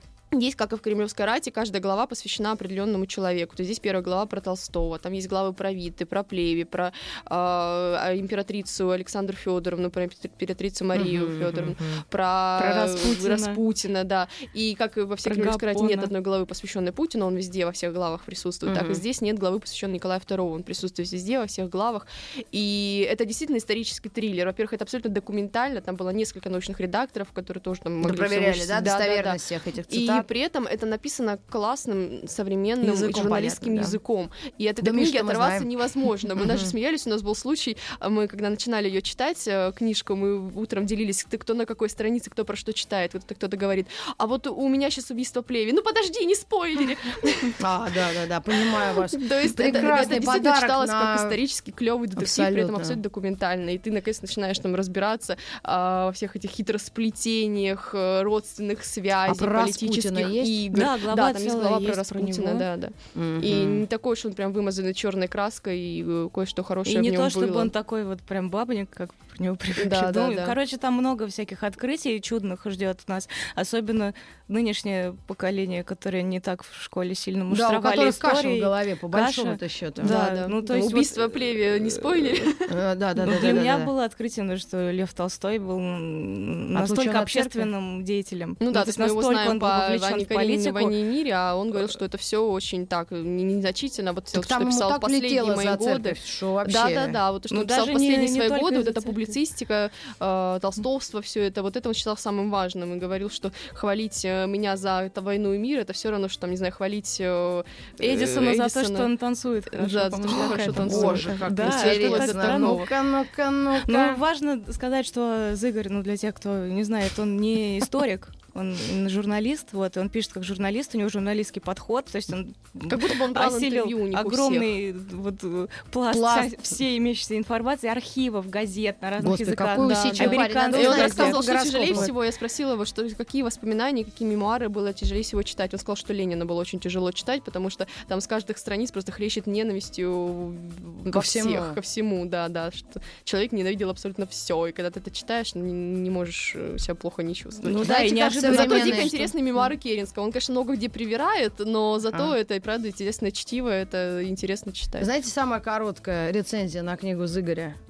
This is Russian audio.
есть, как и в Кремлевской рате, каждая глава посвящена определенному человеку. То есть здесь первая глава про Толстого, там есть главы про Виты, про Плеви, про а, императрицу Александру Федоровну, про императрицу Марию Мгм, Федоровну, мгм. про, Про Распутина. Распутина, да. И как и во всех Про Кремлевской рате нет Гапона. одной главы, посвященной Путину, он везде во всех главах присутствует. Так Мгм. и здесь нет главы, посвященной Николаю II, он присутствует везде, во всех главах. И это действительно исторический триллер. Во-первых, это абсолютно документально, там было несколько научных редакторов, которые тоже там Мы могли всё проверяли, вычислить. да, достоверность всех этих И Да. И при этом это написано классным современным Языком, журналистским понятно, да. языком. И от Да, этой Миш, книги что мы оторваться знаем. невозможно. Мы даже смеялись, у нас был случай, а мы когда начинали ее читать, э, книжку, мы утром делились, кто- кто на какой странице, кто про что читает. Вот кто-то говорит, а вот у меня сейчас убийство плеви. Ну подожди, не спойлери. А, да, да, да, понимаю вас. То есть это, это Прекрасный действительно подарок читалось на- как исторически клевый детектив, при этом Абсолютно. абсолютно документально. И ты наконец начинаешь там разбираться а, во всех этих хитросплетениях, э, родственных связей, А про политических Распутина есть? игр. Да, глава там есть целая глава есть про про Распутина, него. да, да. Мгм. И не такой уж он прям вымазанный черной краской, и э, кое-что И хорошее не в нем то, чтобы было. он такой вот прям бабник, как про него привыкли Да, да, думать. да. Ну, Короче, там много всяких открытий чудных ждет нас. Особенно нынешнее поколение, которое не так в школе сильно Да, у муштровали которых каша в историей. голове, по каша. большому-то счету. Да, Да, да. ну, то Там есть убийство вот, плеви, не спойлери. Э, Да, да, да. Ну, да, для да, меня да. было открытием, ну, что Лев Толстой был м, Отлучен настолько от общественным деятелем. Ну да, то есть мы его знаем был по Ване вовлечен в Каренине, политику. Ване Мире, а он говорил, что это все очень так, э, не- незначительно. Вот Так всё, там что ему писал в так последние летело мои за годы. церковь, что вообще. Да, да, да. Вот то, что Ну, он писал даже в не- последние не свои только годы, вот из-за эта церкви. публицистика, э, толстовство, все это, вот это он считал самым важным и говорил, что хвалить э, меня за это войну и мир, это все равно, что там, не знаю, хвалить э, Эдисона за то, Эдисона. что он танцует. хорошо, за то, по-моему, что хорошо какая-то. танцует. Боже, как Да, это интересно. так странно. Ну-ка, Ну, ну-ка, Ну, ну-ка. важно сказать, что Зыгорь, ну, для тех, кто не знает, он не историк, он журналист, вот, и он пишет как журналист, у него журналистский подход, то есть он Как будто бы он брал интервью у осилил них у огромный вот э, пласт, Пласт. вся- всей имеющейся информации, архивов, газет на разных Господи, языках. какой да, усидчивый да. парень. Надо Американцы. всех. И он Знаете, узнать, рассказывал, сколько что Ну, тяжелее гороскопов. всего, я спросила его, что, какие воспоминания, какие мемуары было тяжелее всего читать. Он сказал, что Ленина было очень тяжело читать, потому что там с каждых страниц просто хлещет ненавистью Ко во всему. всех, ко всему, да, да, что человек ненавидел абсолютно все, и когда ты это читаешь, ну, не, не можешь э, себя плохо не чувствовать. Ну, Ну, да, и да, и неожиданно. неожиданно. Зато современные, дико что- интересные мемуары Керенского. Он, конечно, много где привирает, но зато А. это и правда интересное чтиво, это интересно читать. Знаете, самая короткая рецензия на книгу Зыгоря?